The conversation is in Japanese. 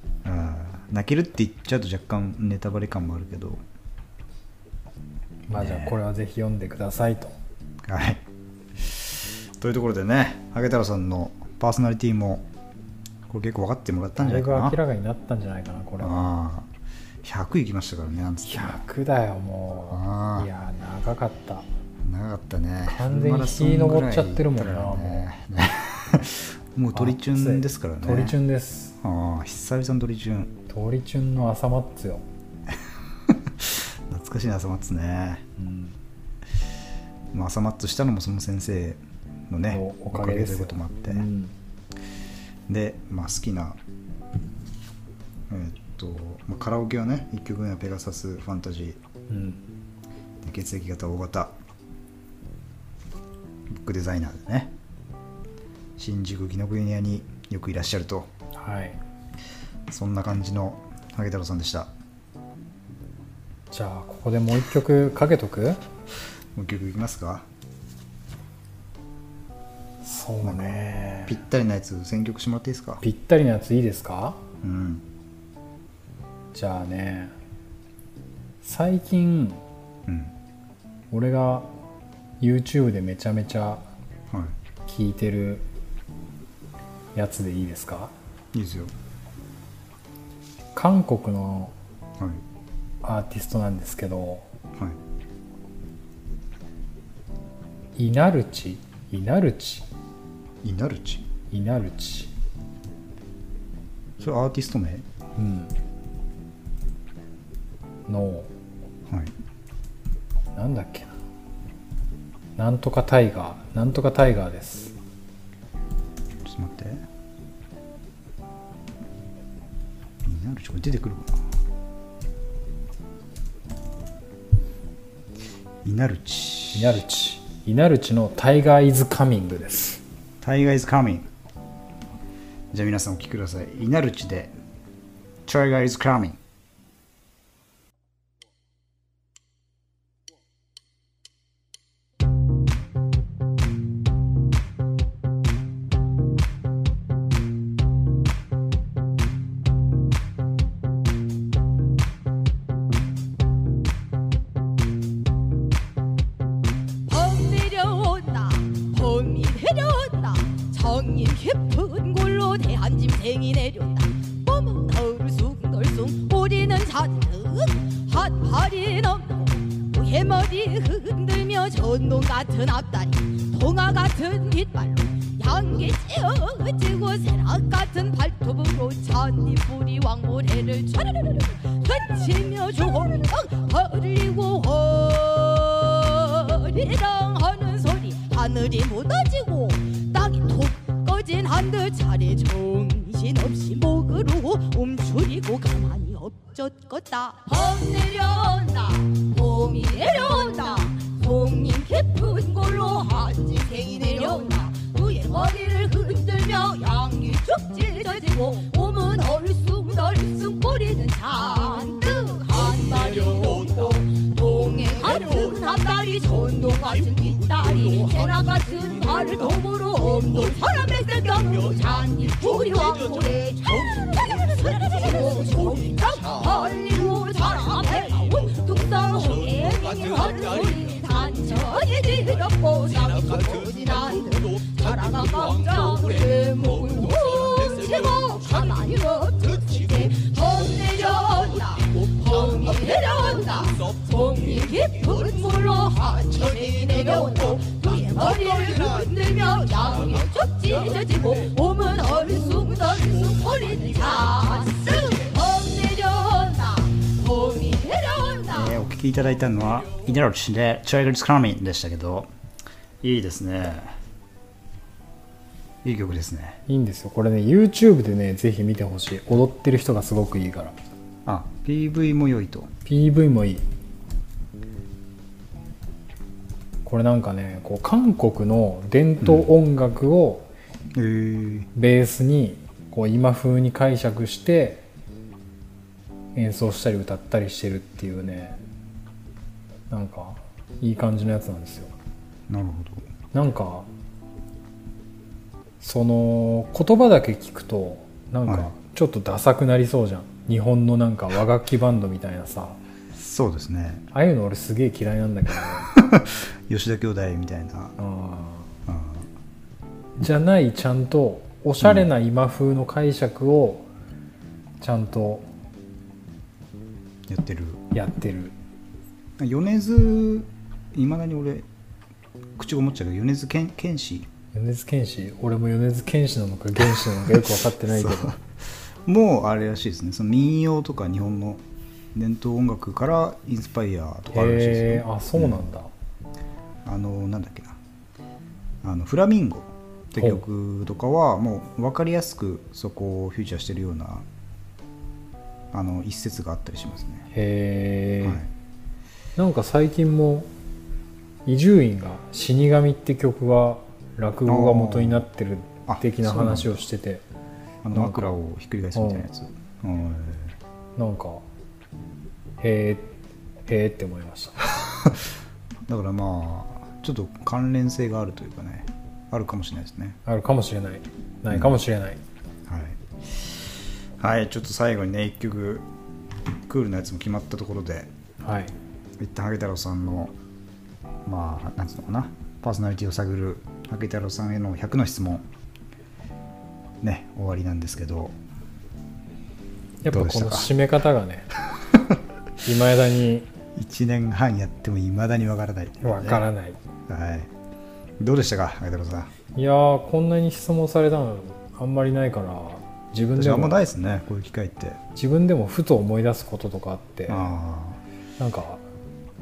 なうん泣けるって言っちゃうと若干ネタバレ感もあるけどまあじゃあこれはぜひ読んでくださいとはいというところでねハゲ太郎さんのパーソナリティもこれ結構分かってもらったんじゃなだいいかぶな明らかになったんじゃないかなこれはああ100いきましたからねなんつっても100だよもあーういや長かった長かったね完全に日登っちゃってるもんなフルマラソンぐらい行ったからね もう鳥チュンですからね鳥チュンですああ久々の鳥チュン 鳥チュンの朝マッツよ懐かしいな朝マッツね、うんまあ、朝マッツしたのもその先生のねのおかげでとすいうよこともあって、うんで、まあ、好きなえーっと、まあ、カラオケはね1曲目は「ペガサスファンタジー」うんで血液型 O 型ブックデザイナーでね新宿紀ノ国屋によくいらっしゃるとはいそんな感じのハゲ太郎さんでした。じゃあここでもう一曲かけとくもう一曲いきますかそうねぴったりなやつ選曲してもらっていいですかぴったりのやついいですかうん。じゃあね最近うん。俺が YouTube でめちゃめちゃは聴いてるやつでいいですかい。いいですよ。韓国のはい。アーティストなんですけどはい。イナルチイナルチイナルチ。イナルチそれアーティスト名はい。うんのなんだっけななんとかタイガーなんとかタイガーですちょっと待って。イナルチこれ出てくるかなイナルチ。イナルチイナルチの「タイガー・イズ・カミング」ですタイガー is coming。じゃあ皆さんお聞きください。イナルチで、タイガー is coming。 봄 내려온다 봄이 내려온다 정이 깊은 골로 대한 짐생이 내려온다 봄은 너울숭덜숭 우리는 잔뜩 한 팔이 넘고 해머리 흔들며 전동 같은 앞다리 동화 같은 깃발로 향기 찌어지고 새락 같은 발톱으로 잔디뿌리 왕모래를 차르르르 흔치며 주홍빵 허리고 허리랑 하는 소리 하늘이 무너지고 땅이 톡 꺼진 한듯 차례 정신없이 목으로 움츠리고 가만히 엎젖었다 봄 내려온다 봄이 내려온다 봄님 깊은 골로 한지생이 내려온다 그의 머리를 흔들며 양이 쭉 찢어지고 몸은 얼숭덜숭 꼬리는 잔뜩 한 마리 온다 동해 같은 앞다리 전동 같은 뒷다리 세나 같은 발을 돔으로 없는 사람의 쓸데없는 잔이 우리 왕골에 소리가 걸리고 사람의 나온 뚝성에 걸리 단천이 지럽고 사람이 소리 나이들 사랑아 깜짝을 목을 훔치고 가만히 멈추지게 험내려온다 험이 내려온다 봄이 깊은 물로 하천이 내려오고 그의 머리를 흔들며 양이 쭉 찢어지고 몸은 얼숭덜숭 허리는 자승 봄 내려온다 봄이 내려온다 えーお聞きいただいたのは「イデロッチ」で「チャイルド・スカラミン」でしたけどいいですねいい曲ですねいいんですよこれね YouTube でねぜひ見てほしい踊ってる人がすごくいいからあ PV も良いと PV もいいこれなんかねこう韓国の伝統音楽をえー、ベースにこう今風に解釈して演奏したり歌ったりしてるっていうねなんかいい感じのやつなんですよなるほなんかその言葉だけ聞くとなんはいかちょっとダサくなりそうじゃん、日本のなんか和楽器バンドみたいなさどそうですねああいうの俺すげえ嫌いなんだけど、吉田兄弟みたいなうんうんじゃないちゃんとおしゃれな今風の解釈をちゃんとやってるやってる、米津いまだに俺口ごもっちゃうけど米津玄玄師米津玄師俺も米津玄師なのか玄師なのかよく分かってないけど そうもうあれらしいですねその民謡とか日本の伝統音楽からインスパイアとかあるらしいですへえよ、あそうなんだ、あのなんだっけなあのフラミンゴって曲とかはもう分かりやすくそこをフューチャーしてるようなあの一節があったりしますね、へえ、はいなんか最近も伊集院が「死神」って曲が落語が元になってるあーあ的なそうなんだ話をしててあの枕をひっくり返すみたいなやつ、はいなんかへえへえって思いましただからまあちょっと関連性があるというかねあるかもしれないですねあるかもしれないないかもしれない、はい、はい、ちょっと最後にね一曲クールなやつも決まったところではい一旦ハゲ太郎さんのまあなんつうのかなパーソナリティを探るハゲ太郎さんへの100の質問ね終わりなんですけどやっぱどうでしこたのか締め方 がねいまだに1年半やってもいまだにわからないわからないはいどうでしたかハゲ太郎さんいやーこんなに質問されたのあんまりないから自分私であんまないもですねこういう機会って自分でもふと思い出すこととかあってああなんか